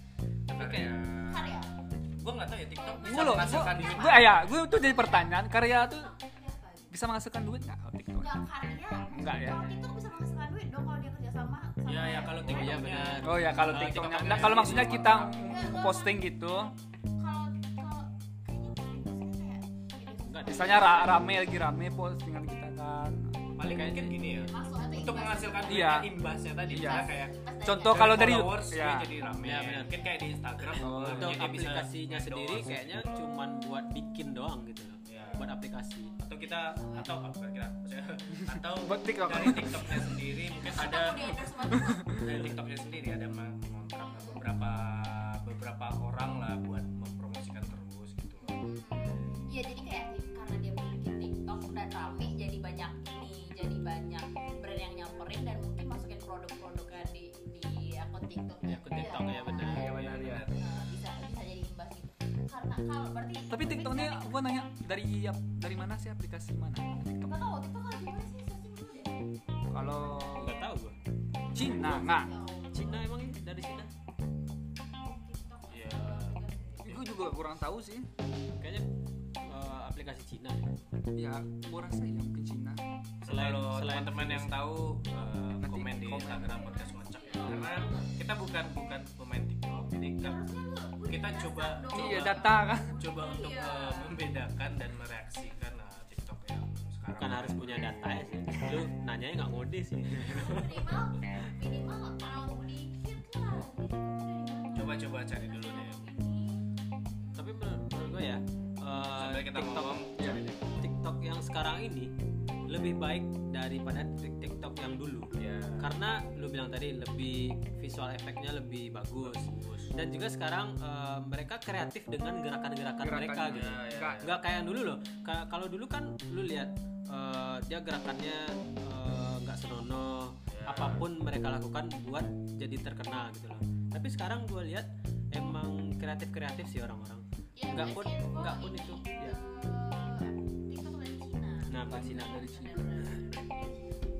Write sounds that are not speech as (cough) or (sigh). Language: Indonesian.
tapi kayak Karya. gue nggak tahu ya TikTok bisa Gue ya. loh, menghasilkan duit gue ya, gue tuh jadi pertanyaan karya tuh bisa menghasilkan duit nggak kalau TikTok? Enggak karya. Enggak ya. Kalau TikTok bisa menghasilkan duit dong kalau dia kerja sama. sama ya ya Iya, kalau TikToknya benar. Oh ya kalau Eh, TikToknya, TikTok nah, kalau maksudnya kita Enggak, posting gitu, kalau kalau kayaknya posting biasanya kayak gitu. video Enggak deh. misalnya ra- rame lagi rame postingan kita kan. paling mungkin gini ya masuk atau untuk imbas. menghasilkan duit Iya. imbasnya tadi Iya. misalnya kayak Imbas dari Contoh apa? kalau dari followers dia ya. jadi rame Iya, benar. mungkin kayak di Instagram Oh, followernya untuk dia bisa aplikasinya endorse. sendiri kayaknya cuman buat bikin doang gitu loh Iya. buat aplikasi atau kita atau apa kita (laughs) maksudnya atau Buat TikTok. dari TikToknya sendiri mungkin Kita ada mau diatur semuanya. dari TikToknya sendiri ada ma- mengontrak beberapa beberapa orang lah buat mempromosikan terus gitu loh. Iya jadi kayak karena dia bikin TikTok dan rame jadi banyak ini jadi banyak brand yang nyamperin dan mungkin masukin produk-produknya di di akun TikTok. Di akun TikTok, ya, benar. Iya, benar, iya. Nah, bisa bisa jadi imbas gitu. Karena kalau berarti Tapi TikTok ini gue nanya dari dari mana sih aplikasi mana? TikTok. Enggak tahu TikTok kan gimana sih searching dulu deh. Kalau nggak tahu gue Cina nggak? Ya Allah. Nah, Cina emang ini dari Cina TikTok. Iya. Gue juga kurang tahu sih. kayaknya eh, aplikasi Cina Ya gue rasa ya mungkin Cina. Selain- kalau selain teman-teman yang tahu eh, Nanti komen di komen. Instagram podcast ngocak ya. karena kita bukan bukan pemain TikTok jadi kita, kita coba Iya coba, data kan. coba untuk eh, membedakan dan mereaksikan eh, TikTok yang sekarang bukan harus punya data ya sih lu nanya nggak ngode sih Minimal minimal tahu dikit lah. coba-coba cari dulu deh tapi menurut, gue ya eh, sampai kita TikTok ya, ngomong Iya. TikTok yang sekarang ini lebih baik daripada Tik- TikTok yang dulu ya karena lu bilang tadi lebih visual efeknya lebih bagus dan juga sekarang eh, mereka kreatif dengan gerakan-gerakan mereka Gerakannya. gitu Nggak. nggak kayak yang dulu loh Ka- kalau dulu kan lu lihat eh, dia gerakannya eh, nggak senonoh Ya. apapun mereka lakukan buat jadi terkenal gitu loh tapi sekarang gue lihat emang kreatif kreatif sih orang-orang Ya, nggak pun nggak pun itu ya kan, eh, TikTok dari Cina. nah Cina dari Cina.